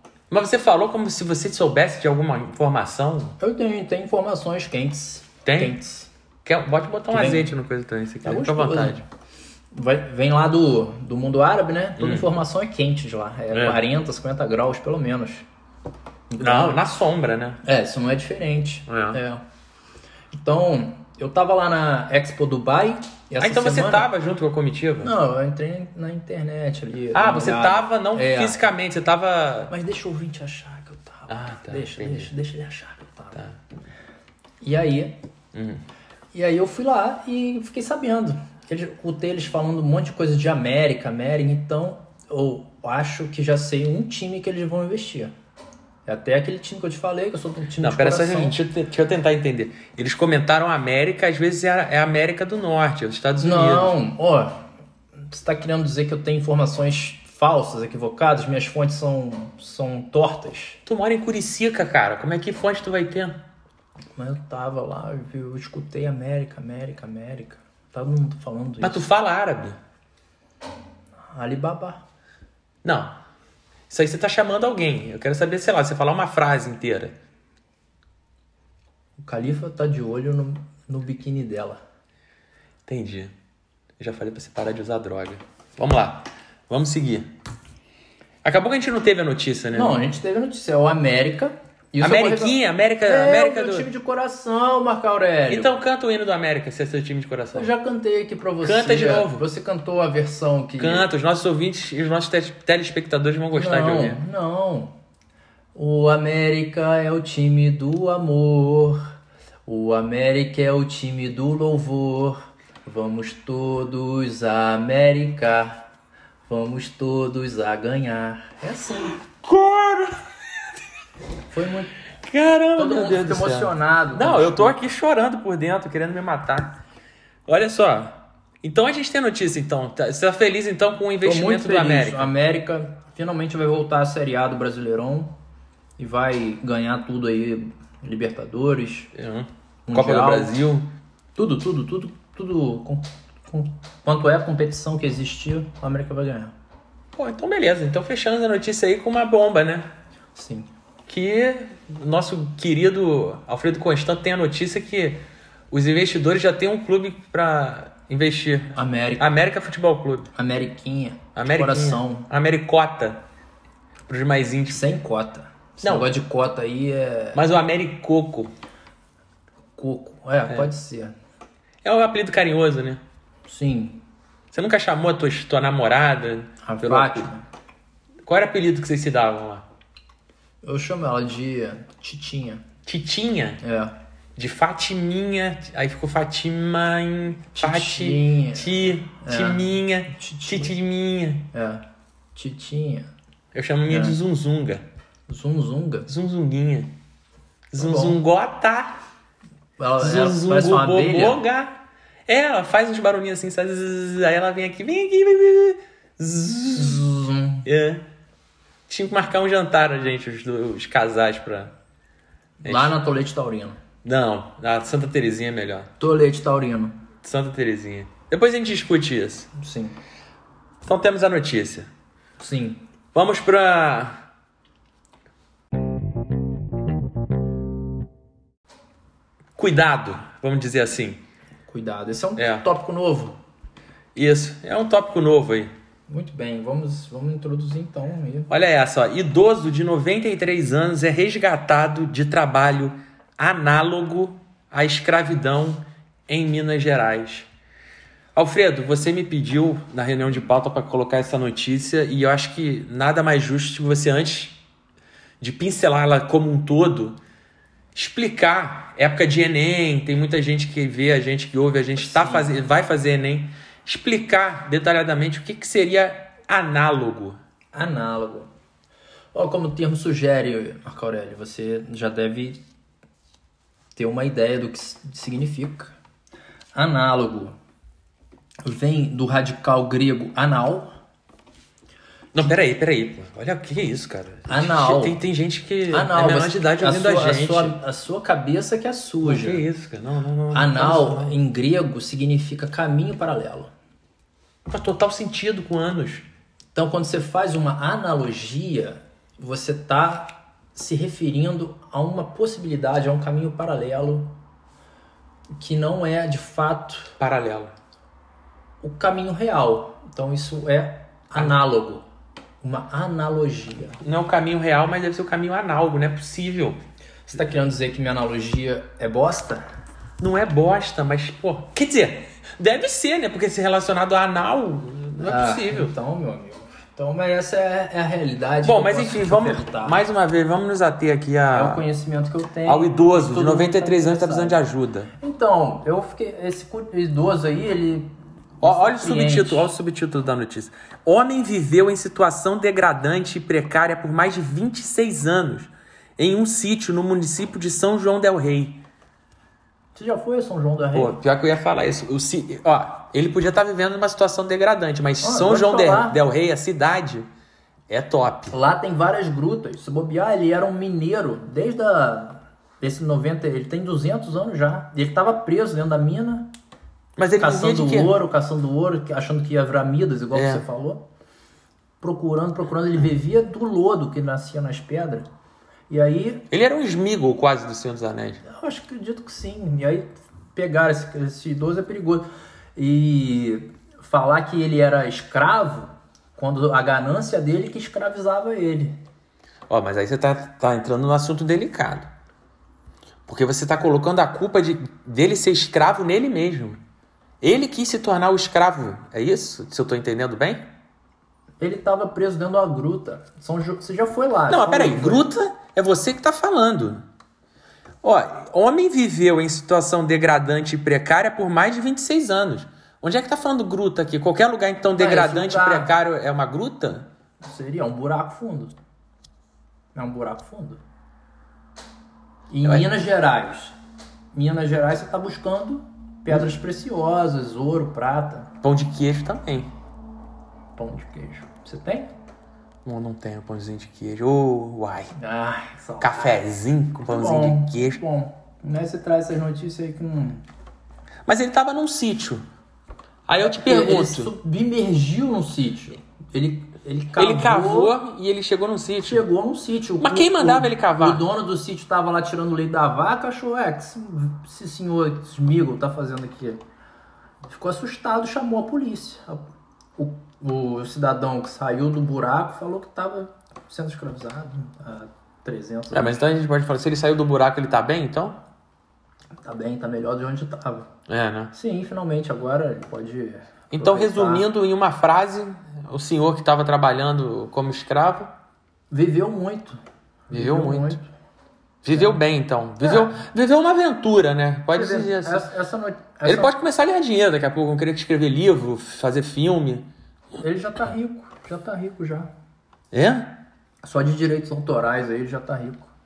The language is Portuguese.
Mas você falou como se você soubesse de alguma informação. Eu tenho, tenho informações quentes. Tem? Quentes. Quer, pode botar um Que vem- azeite no coisa também, se Tá quiser. Fica à gostoso. vontade. vai- vem lá do, do mundo árabe, né? Toda informação é quente de lá. É, Hum. É. 40, 50 graus, pelo menos. Então, Não, na sombra, né? É, isso não é diferente. É. É. Então, eu tava lá na Expo Dubai. e Essa ah, então você semana- tava junto com a comitiva? Não, eu entrei na internet ali. dei Ah, uma você olhada. tava não É. fisicamente, você tava. Mas deixa o ouvinte achar que eu tava. Ah, tá, Deixa, entendi. Tá. deixa, deixa ele achar que eu tava. E aí, Hum. e aí eu fui lá e fiquei sabendo. Eles, escutei eles falando um monte de coisa de América, América, então eu acho que já sei um time que eles vão investir. É até aquele time que eu te falei, que eu sou do time Não, de pera só, coração. gente, deixa, eu te- deixa eu tentar entender. Eles comentaram América, às vezes é a, é a América do Norte, é os Estados Unidos. Não, ó, você tá querendo dizer que eu tenho informações falsas, equivocadas, minhas fontes são, são tortas. Tu mora em Curicica, cara. Como é que fonte tu vai ter? Mas eu tava lá, eu, vi- eu escutei América, América, América. Todo mundo falando Mas isso. tu fala árabe. Alibaba. Não. Isso aí você tá chamando alguém. Eu quero saber, sei lá, você falar uma frase inteira. O Califa tá de olho no, no biquíni dela. Entendi. Eu já falei pra você parar de usar droga. Vamos lá. Vamos seguir. Acabou que a gente não teve a notícia, né? Não, a gente teve a notícia, é o América. e isso eu vou Ameriquinha, América, revelar- É, América o do. meu time de coração, Marco Aurélio. Então canta o hino do América, se é seu time de coração. Eu já cantei aqui pra você. Canta de novo. Você cantou a versão que... Canta, os nossos ouvintes e os nossos te- telespectadores vão gostar de não, ouvir. Não. O América é o time do amor. O América é o time do louvor. Vamos todos à América. Vamos todos a ganhar. É assim. Foi muito. Caramba, Todo meu mundo Deus fica do céu. emocionado. Não, eu tô aqui chorando por dentro, querendo me matar. Olha só. Então a gente tem notícia, então. Tá- Você tá feliz, então, com o Tô investimento muito feliz. do América? O América finalmente vai voltar a Série A do Brasileirão e vai ganhar tudo aí, Libertadores, Uhum. Ah. Mundial. Copa do Brasil. Tudo, tudo, tudo, tudo. Com, com- quanto é a competição que existia, o América vai ganhar. Pô, então beleza. Então fechamos a notícia aí com uma bomba, né? Sim. Que o nosso querido Alfredo Constant tem a notícia que os investidores já têm um clube pra investir. América. América Futebol Clube. Ameriquinha. de Ameriquinha. Coração. Americota. Pros mais íntimos. Sem cota. Esse Não. negócio de cota aí é Mas o Americoco coco. É, pode ser. é um apelido carinhoso, né? Sim. Você nunca chamou a tua, tua namorada? A pelo apelido? Fátima. Qual era o apelido que vocês se davam lá? Eu chamo ela de Titinha. Titinha? É. De Fatiminha. Aí ficou Fatima em... Fati... Titinha. Ti... Timinha. Titinha. Titiminha. É. Titinha. Eu chamo É. minha de Zunzunga. Zunzunga. Tá Zunzunguinha. Zunzungota. Ela, ela parece uma abelha. Zunzunguboboga. É, ela faz uns barulhinhos assim, sabe? Zzz, Aí ela vem aqui, vem aqui, vem, vem, vem. Zzz. Zum. É. Tinha que marcar um jantar, a gente, os, do- os casais pra. Lá na Tolete Taurino. Não, a Santa Terezinha é melhor. Tolete Taurino. Santa Terezinha. Depois a gente discute isso. Sim. Então temos a notícia. Sim. Vamos pra. Cuidado, vamos dizer assim. Cuidado. Esse é um É. tópico novo. Isso, é um tópico novo aí. Muito bem, vamos, vamos introduzir então. aí. Olha essa, ó. idoso de 93 anos é resgatado de trabalho análogo à escravidão em Minas Gerais. Alfredo, você me pediu na reunião de pauta para colocar essa notícia e eu acho que nada mais justo que você, antes de pincelá-la como um todo, explicar. Época de Enem, tem muita gente que vê a gente, que ouve a gente, tá faze- vai fazer Enem. Explicar detalhadamente o que, que seria análogo. Análogo. Ó, como o termo sugere, Marco Aurélio, você já deve ter uma ideia do que s- significa. Análogo vem do radical grego anal. Não, peraí, peraí. pô. Olha o que é isso, cara. Anal. Tem, tem gente que Anal. é menor você- de idade a ouvindo a, sua, gente. sua, a sua cabeça que é O que suja. é isso, cara? Não, não, não. Fala isso, Anal, em grego, significa caminho paralelo. não. Faz total sentido com anos. Então, quando você faz uma analogia, você está se referindo a uma possibilidade, a um caminho paralelo que não é de fato Paralelo. o caminho real. Então isso é análogo, uma analogia. Não é o caminho real, mas deve ser o caminho análogo, não é possível. Você tá querendo dizer que minha analogia é bosta? Não é bosta, mas, pô. Quer dizer, deve ser, né? Porque se relacionado a anal, não é Ah, possível. Então, meu amigo. Então, mas essa é, é a realidade. que Bom, eu mas posso enfim, te vamos. ofertar. Mais uma vez, vamos nos ater aqui É o a, conhecimento que eu tenho. ao idoso de Todo mundo tá 93 anos que tá precisando de interessado. ajuda. Então, eu fiquei. Esse cu- idoso aí, ele. Ó, olha o surpreende. subtítulo, olha o subtítulo da notícia. Homem viveu em situação degradante e precária por mais de 26 anos em um sítio no município de São João del Rei. Você já foi a São João da Rei? Pô, pior que eu ia falar isso. O si- Ó, ele podia estar vivendo numa situação degradante, mas Ah, São pode João falar. del, del Rei, a cidade, é top. Lá tem várias grutas. Se bobear, ele era um mineiro desde a... esse 90, ele tem 200 anos já. Ele estava preso dentro da mina, Mas ele vivia caçando de quê? ouro, caçando ouro, achando que ia virar Midas, igual É. você falou. Procurando, procurando, ele vivia do lodo que nascia nas pedras. E aí, Ele era um Smigol quase do Senhor dos Anéis. eu acho que acredito que sim. E aí pegar esse, esse idoso é perigoso. E falar que ele era escravo, quando a ganância dele que escravizava ele. Ó, mas aí você tá, tá entrando num assunto delicado. Porque você tá colocando a culpa de, dele ser escravo nele mesmo. Ele quis se tornar o escravo. É isso? Se eu tô entendendo bem? Ele estava preso dentro de uma gruta. São Jo- Você já foi lá? Não, mas São peraí, Jo- gruta é você que tá falando. Ó, homem viveu em situação degradante e precária por mais de 26 anos. Onde é que tá falando gruta aqui? Qualquer lugar então isso degradante tá- e precário é uma gruta? Seria um buraco fundo. É um buraco fundo. E em Eu- Minas Gerais. Minas Gerais você está buscando pedras preciosas, ouro, prata, Pão de queijo também. pão de queijo. Você tem? Não, não tem pãozinho de queijo. Ô, uai. Ah, que saudade. Cafezinho com pãozinho Tá Bom, de queijo. Bom, né, você traz essas notícias aí que não... Mas ele tava num sítio. Aí eu te Ele, ele pergunto. submergiu num sítio. Ele, ele cavou... Ele cavou e ele chegou num sítio. chegou num sítio. Mas quem mandava ele cavar? O dono do sítio tava lá tirando leite da vaca, achou, é, que esse, esse senhor Smigol tá fazendo aqui? Ficou assustado, chamou a polícia. A- O, o cidadão que saiu do buraco falou que tava sendo escravizado tá há 300 É, mas então a gente pode falar, se ele saiu do buraco, ele tá bem, então? Tá bem, tá melhor de onde tava. É, né? Sim, finalmente, agora ele pode... Então, aproveitar. resumindo em uma frase, o senhor que estava trabalhando como escravo Viveu muito. Viveu muito. viveu É. bem, então. Viveu, viveu uma aventura, né? Pode Quer se dizer, dizer assim. essa, essa, no- Ele essa- pode começar a ganhar dinheiro daqui a pouco, eu querer escrever livro, fazer filme. ele já tá rico, já tá rico já. É? Só de direitos autorais aí ele já tá rico.